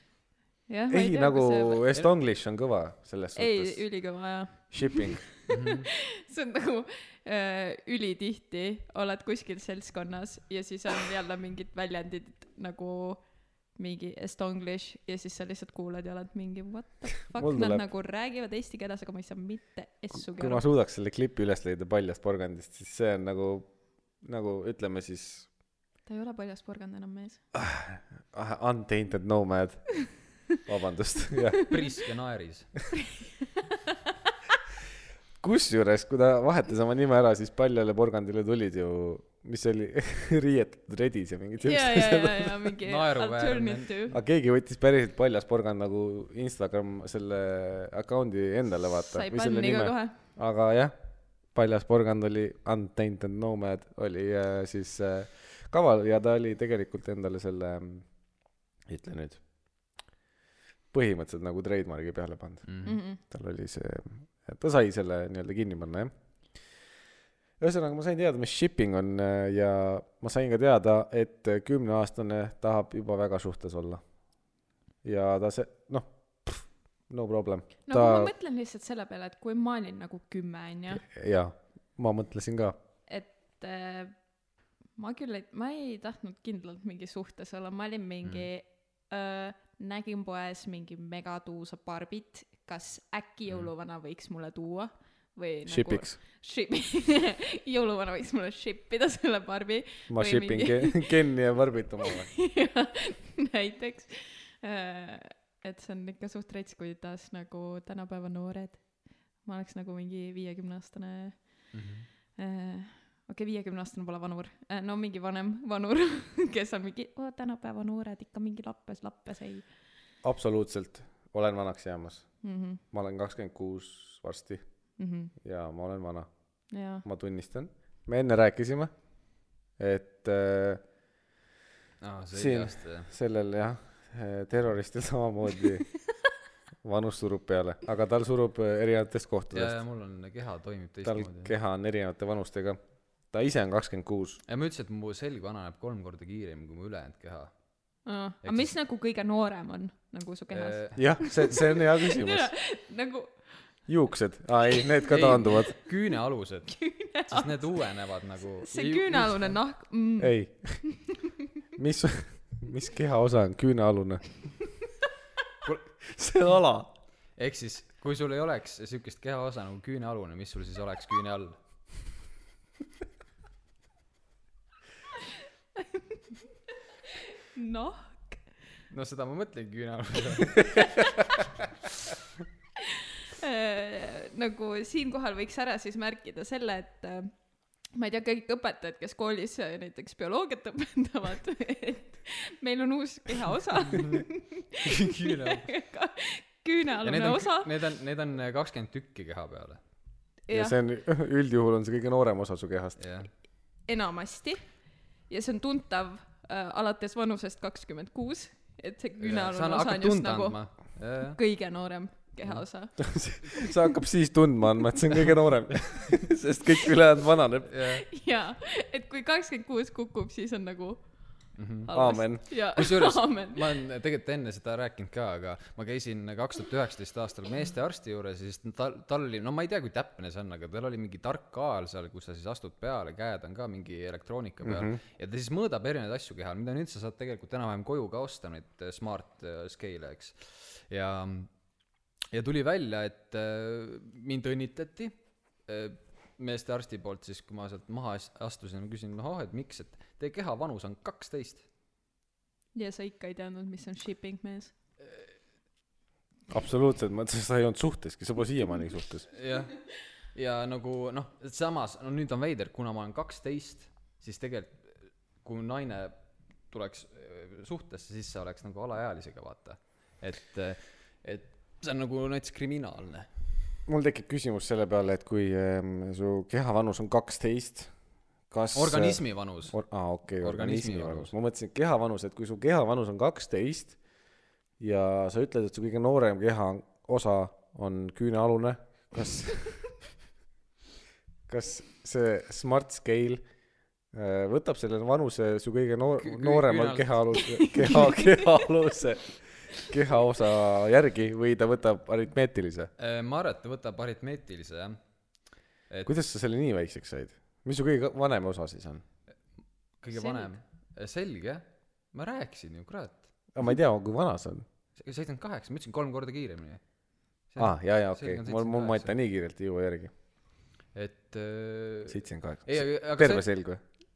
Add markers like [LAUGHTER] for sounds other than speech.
jah ma ei, ei , tea nagu kas see... Estonglish on kõva selles ei suhtes . ülikõva jaa Shipping . see on nagu öö, ülitihti oled kuskil seltskonnas ja siis on jälle mingid väljendid nagu mingi estonglish ja siis sa lihtsalt kuulad ja oled mingi what [LAUGHS] the fuck Mul nad tuleb- nagu räägivad eesti keeles aga ma ei saa mitte essugi kui ma aru suudaks selle klipi üles leida paljast porgandist , siis see on nagu , nagu ütleme siis ta ei ole paljas porgand enam mees ah, untainted [LAUGHS] nomad . vabandust , jah . priske naeris . kusjuures , kui ta vahetas oma nime ära , siis paljale porgandile tulid ju , mis see oli , [LAUGHS] riietatud redis ja mingid jaa siuksed jaa asjad . jaa jaa mingi Naeruväärne. alternative aga keegi võttis päriselt paljas porgand nagu Instagram selle account'i endale vaata . sai panni ka kohe aga jah , paljas porgand oli Untainted Nomad oli äh, siis äh, kaval ja ta oli tegelikult endale selle , ütle nüüd , põhimõtteliselt nagu trademark'i peale pannud mm . Mhm. Mhm. -hmm. tal oli see , ta sai selle nii-öelda kinni panna jah . ühesõnaga , ma sain teada , mis shipping on äh, ja ma sain ka teada , et kümneaastane tahab juba väga suhtes olla . ja ta see , noh , no problem . no aga ma mõtlen lihtsalt selle peale et kui ma olin nagu kümme onju jaa , ma mõtlesin ka . et äh, ma küll ei , ma ei tahtnud kindlalt mingi suhtes olla , ma olin mingi Mhm. mm. , öö, nägin poes mingi megatuusa Barbit , kas äkki jõuluvana võiks mulle tuua või Mhm. Shipiks. nagu ship , [LAUGHS] jõuluvana võiks mulle ship ida selle Barbi . ma shipin mingi... [LAUGHS] Kenni ja Barbit omale . [LAUGHS] näiteks , et see on ikka suht rets , kuidas nagu tänapäeva noored , ma oleks nagu mingi viiekümneaastane mm -hmm. , okei , viiekümneaastane pole vanur , no mingi vanem vanur , [LAUGHS] kes on mingi , tänapäeva noored ikka mingi lappes , lappes ei absoluutselt , olen vanaks jäämas . mm . -hmm. ma olen kakskümmend kuus varsti Mm -hmm. ja ma olen vana , jaa , ma tunnistan . me enne rääkisime , et äh, aa , see Siin. oli aasta jah . sellel jah , terroristil [LAUGHS] samamoodi vanus surub peale , aga tal surub äh, erinevatest ja , kohtadest ja . mul on , keha toimib tal teistmoodi . keha on erinevate vanustega . ta ise on kakskümmend kuus . ja ma ütlesin , et mu selg vananeb kolm korda kiiremini kui mu ülejäänud keha . aga Ehk Äh, mis nagu kõige noorem on nagu su kehas ? jah , see , see on hea küsimus . nagu juuksed , aa ei , need ka taanduvad .. küünealused . siis need uuenevad nagu . see küünalune nahk mm, , ei . [LAUGHS] mis , mis kehaosa on küünealune ? see ala . ehk siis , kui sul ei oleks siukest kehaosa nagu küünealune , mis sul siis oleks küüne all ? nahk , no seda ma mõtlengi [LAUGHS] küünealune . nagu siinkohal võiks ära siis märkida selle , et äh, ma ei tea , kõik õpetajad , kes koolis äh, näiteks bioloogiat õpetavad , [LAUGHS] et meil on uus kehaosa , [LAUGHS] küünealune . ja need küünealune osa on , need on , need on kakskümmend tükki keha peale . ja jah , see on , üldjuhul on see kõige noorem osa su kehast . jah . enamasti ja see on tuntav äh, alates vanusest kakskümmend kuus et see sa küünalune osa hakkad on just tunda nagu andma . kõige noorem kehaosa . Mm. [LAUGHS] see hakkab siis tundma andma , et see on kõige noorem . [LAUGHS] sest kõik ülejäänud vananeb . jaa , et kui kakskümmend kuus kukub , siis on nagu Aamen. . jaa , Mhm. kusjuures [LAUGHS] aamen . [LAUGHS] ma olen tegelikult enne seda rääkinud ka , aga ma käisin kaks tuhat üheksateist aastal meestearsti juures ja siis tal , tal oli , no ma ei tea , kui täpne see on , aga tal oli mingi tark kaal seal , kus sa siis astud peale , käed on ka mingi elektroonika peal mm . -hmm. ja ta siis mõõdab erinevaid asju kehal , mida nüüd sa saad tegelikult enam-vähem koju ka osta , neid äh, smart äh, scale'e , eks . ja , ja tuli välja , et äh, mind õnnitleti äh, meestearsti poolt siis , kui ma sealt maha as- astusin , ma küsin , noh , et miks , et teie keha vanus on kaksteist ja sa ikka ei teadnud , mis on shipping mees . absoluutselt , ma ütlesin , sa ei olnud suhteski , sa pole siiamaani suhtes . [LAUGHS] jah , ja nagu noh , samas no nüüd on veider , kuna ma olen kaksteist , siis tegelikult kui naine tuleks öö, suhtesse , siis sa oleks nagu alaealisega , vaata . et , et see on nagu näiteks kriminaalne . mul tekib küsimus selle peale , et kui ähm, su keha vanus on kaksteist , kas . organismi vanus Or- , aa , okei , organismi Organismi vanus vanus. . ma mõtlesin , et keha vanus , et kui su keha vanus on kaksteist ja sa ütled , et su kõige noorem keha on- osa on küünealune , [LAUGHS] kas , kas see smart scale äh, võtab selle vanuse su kõige noor- Kü- , kü- noorema küünalt. kehaaluse , keha , kehaaluse , kehaosa järgi või ta võtab aritmeetilise ? Äh, ma arvan , et ta võtab aritmeetilise jah . kuidas sa selle nii väikseks said ? mis su kõige vanem osa siis on ? kõige Selg. Selg. vanem . selge , ma rääkisin ju , kurat . ma ei tea , kui vana see on . seitsekümmend kaheksa , ma ütlesin kolm korda kiiremini . aa , jaa , jaa , okei selg on , mul , mul 78. maita nii kiirelt ei jõua järgi . et öö, seitsekümmend ei , kaheksa . aga , aga terve see selg või ?